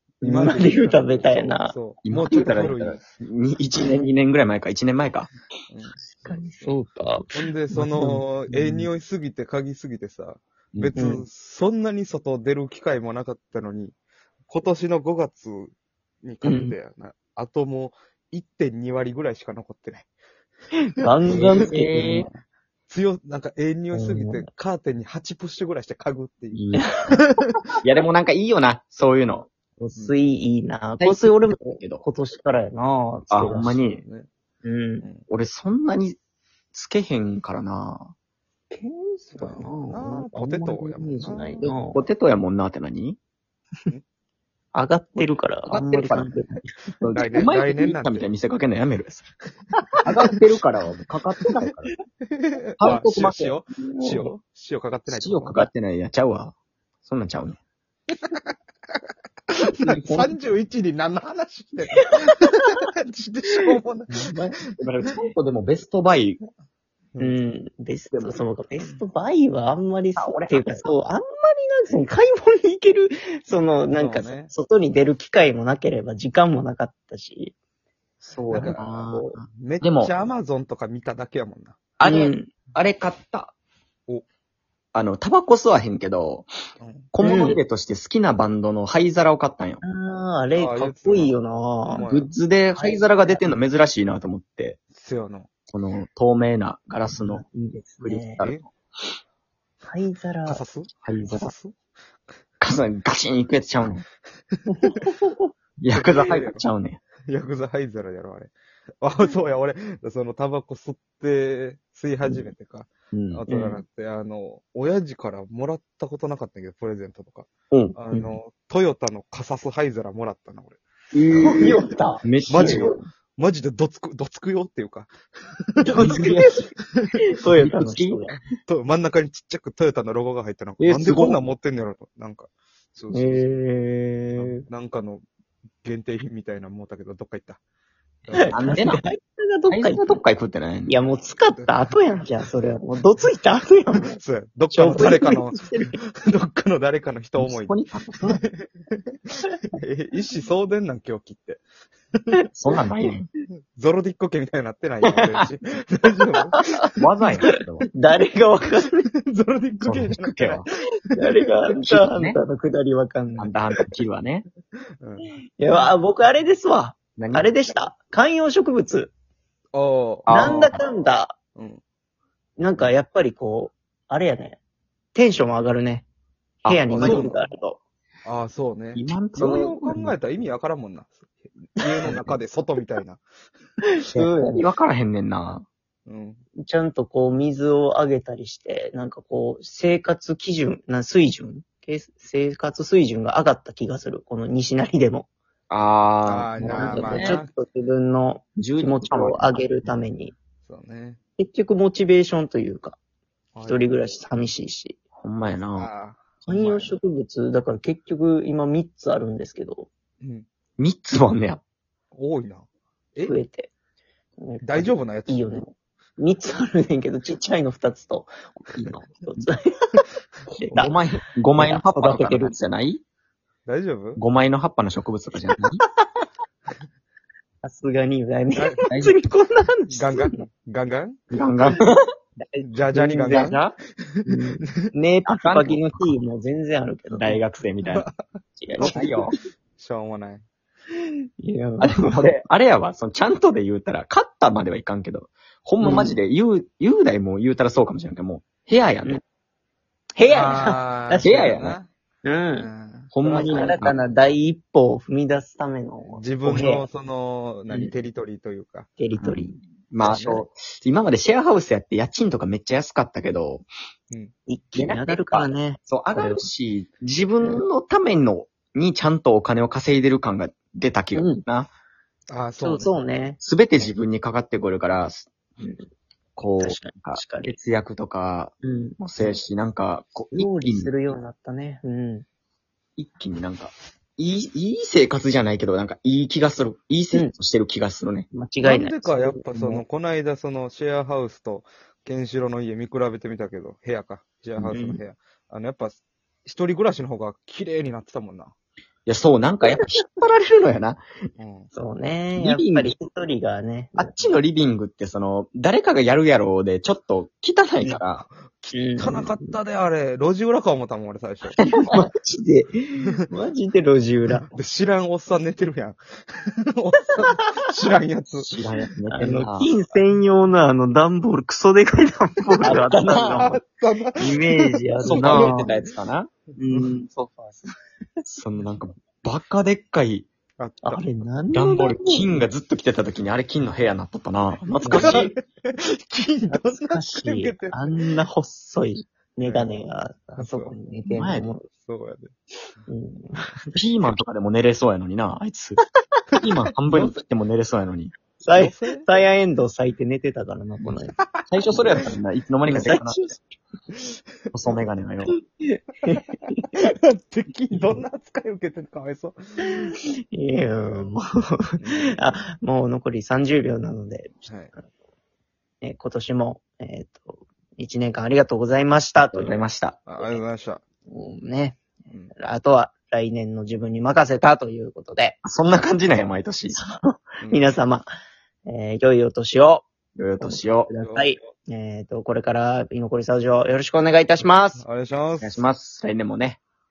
ー。今まで言うたらベタやな。そう。今もうでちょ言っうたとら古い。に一年、二年ぐらい前か。一年前か。そうか。ほんで、その、ええ匂いすぎて、嗅ぎすぎてさ、別うに、そんなに外出る機会もなかったのに、今年の5月に買ってやな、あともう1.2割ぐらいしか残ってない。ガンガン、ええ強、なんかええ匂いすぎうてん、カーテンに8プッシュぐらいして嗅ぐっていう。いいねいや、でもなんかいいよな。そういうの。ー、香水いいな。香水俺もけど。今年からやな。あ、ほんまに。ねうん。俺そんなにつけへんからな。ケンス かなあーポテトやもんなあんまりイメージないな。ポテトやもんなって何上がってるから。上がってるからあんまり感じない来年うまいこと来年言なっんたてみたいに見せかけんのやめるやつ。上がってるからはかかってないから。韓あ国負け塩 塩塩かかってないって塩こと。かかってないやちゃうわ。そんなんち ゃうね。 31に何の話してんの ちょっとしょうもない。韓国でもベストバイ。うん。ベスト、そうか、ベストバイはあんまりそあう、俺っていうか、そう、あんまりなんかその買い物に行ける、その、なんかそうね外に出る機会もなければ、時間もなかったし。そうやなめっでもちゃアマゾンとか見ただけやもんな。あれ、うんあれ買った。おあの、タバコ吸わへんけど、うん小物入れとして好きなバンドの灰皿を買ったんよ。ああ、あれ、ああかっこいいよなやつグッズで灰皿が出てんの珍しいなと思って、せやな。この透明なガラスのいいですクリスねタ。ルえの灰皿。カサス灰カ皿サ。スガサンガシン行くやつちゃう ねん。ヤクザ入っちゃうねヤクザ灰皿やろ、あれ。あ、そうや、俺、そのタバコ吸って、吸い始めてか。ん。うん。あとだなって、あの、親父からもらったことなかったんやけど、プレゼントとか。うん。あの、トヨタのカサス灰皿もらったな、俺。トヨタ。めっちゃマジよ。マジでどつく、どつくよっていうか。トヨタの人や。と、真ん中にちっちゃくトヨタのロゴが入ったなんか、えーなんですごいこんなん持ってんのやろと。なんか、そうそうそうえー。なんかの限定品みたいなの持ったけど、どっか 行った。なんでなん灰皿どっ灰か皿行どっっか行くってないいや、もう使った後やんじゃん、それは。もう、どついた 後やん。そうや、どっかの誰か の、 どっかの誰かの人思そいこ。にえ、一子相伝なん、狂気って。そんなんないねゾロディッコ家みたいになってないよ、俺 んち大丈ん。わざやん。 誰がわか んない。夫ゾロディッコそ家のじゃな服くて系ないは。。誰がハンターハンターのくだりわかんなあい。んたあんた切るわね。うんいや、あ僕あれですわ。何あれでした。観葉植物。ああ。あーなんだかんだ、うん。なんかやっぱりこう、あれやね。テンション上がるね。部屋にあ緑があると。ああ、そうね。今んとそこういう考えたら意味わからんもんな。家の中で外みたいな。そうやねわからへんねんな。うん。ちゃんとこう水をあげたりして、なんかこう、生活基準、な、水準け生活水準が上がった気がする。この西成でも。ああーー、ななあんまあかねちょっと自分の気気持ちを上げるために。そうね。結局モチベーションというか、一一人暮らし寂しいし。ほんまやな。ああ。観葉植物、だから結局今3つあるんですけど、うん。三つもあんねや。多いな。え増えて。大丈夫なやついいよね。。3つあるねんけど、ちっちゃいの2つと、いいの1つ。出た5枚、五枚の葉っぱとかのやつじゃない大丈夫 ?5 枚の葉っぱの植物とかじゃないさすがに、来年。あ大丈次こんな話 すガるンの。ガンガンガン夫ガンガン。じゃじゃにガンガンねえ、パキパキの T も全然あるけど。大学生みたいな。違うないよ。しょうもない。いや、あ、でも俺、あれやわ、その、ちゃんとで言うたら、勝ったまではいかんけど、ほんまマジで、言う、雄大も言うたらそうかもしれんけど、もう、部屋やね。部屋やあなあ 部屋やな。う。うんんほんまになん新たか、な第一歩を踏み出すための。自分お部屋の、その、う何、んテリトリーというか。テリトリまあ、そう、今までシェアハウスやって家賃とかめっちゃ安かったけど、ー。一気に上がるからね。そう、上がるし、自分のための、にちゃんとお金を稼いでる感が出た気がするな。ああ、そうそうね。すべて自分にかかってくるから、うんこう、確かに、確かに。節約とかうん。もせえし、なんか、こう、料一理気すに、るようになったね。うん。一気になんか、いい、いい生活じゃないけど、なんかいい気がする。いい生活してる気がするね。間な違いない。んでか、やっぱその、ねこないだその、シェアハウスと、ケンシロウの家見比べてみたけど、部屋か。シェアハウスの部屋。あの、やっぱ、一人暮らしの方が綺麗になってたもんな。いや、そう、なんかやっぱ引っ張られるのやな。うん。そうね。やっリビンぱグり一人がね。あっちのリビングってその、誰かがやるやろうで、ちょっと汚いから、うん汚かったで、あれ。路地裏か思ったもん、俺 最初。マジで、マジで路地裏。で知らんおっさん寝てるやん。 おっさん、知らんやつ。知らんやつ寝あてんの、な。金専用のあの段ボール、クソでかい段ボールがあったあの。たな。イメージあそるう、かなってたやつかな。うん、ソファー。そのなんか、バカでっかいあっあた。れ何ダのンボ段ール、金がずっと来てた時に、あれ金の部屋になっとったな。懐かし い。金、どん懐なかししていけて。あんな細いメガネがあそこに寝てるのも。そうやで。うんピーマンとかでも寝れそうやのにな、あいつ。ピーマン半分に切っても寝れそうやのに。サ女イ性サイヤエンドウ咲いて寝てたからな、この間。最初それやったんだ。いつの間にかで最っかなって初。細メガネのよ。敵どんな扱い受けてるかわいそう。いや、もう、あ、もう残り30秒なので、はい。え今年も、えっ、と、1年間ありがとうございました。ありがととうい。ございうました。あありがとうございました。もうねうん。あとは来年の自分に任せたということで、そんな感じなんや、毎年。いうん皆様、えー良いお年をろいろとしよう。ください。えっ、と、これから居残りスタジオよろしくお願いいたします。お願いしまお願いす。します。来年もね。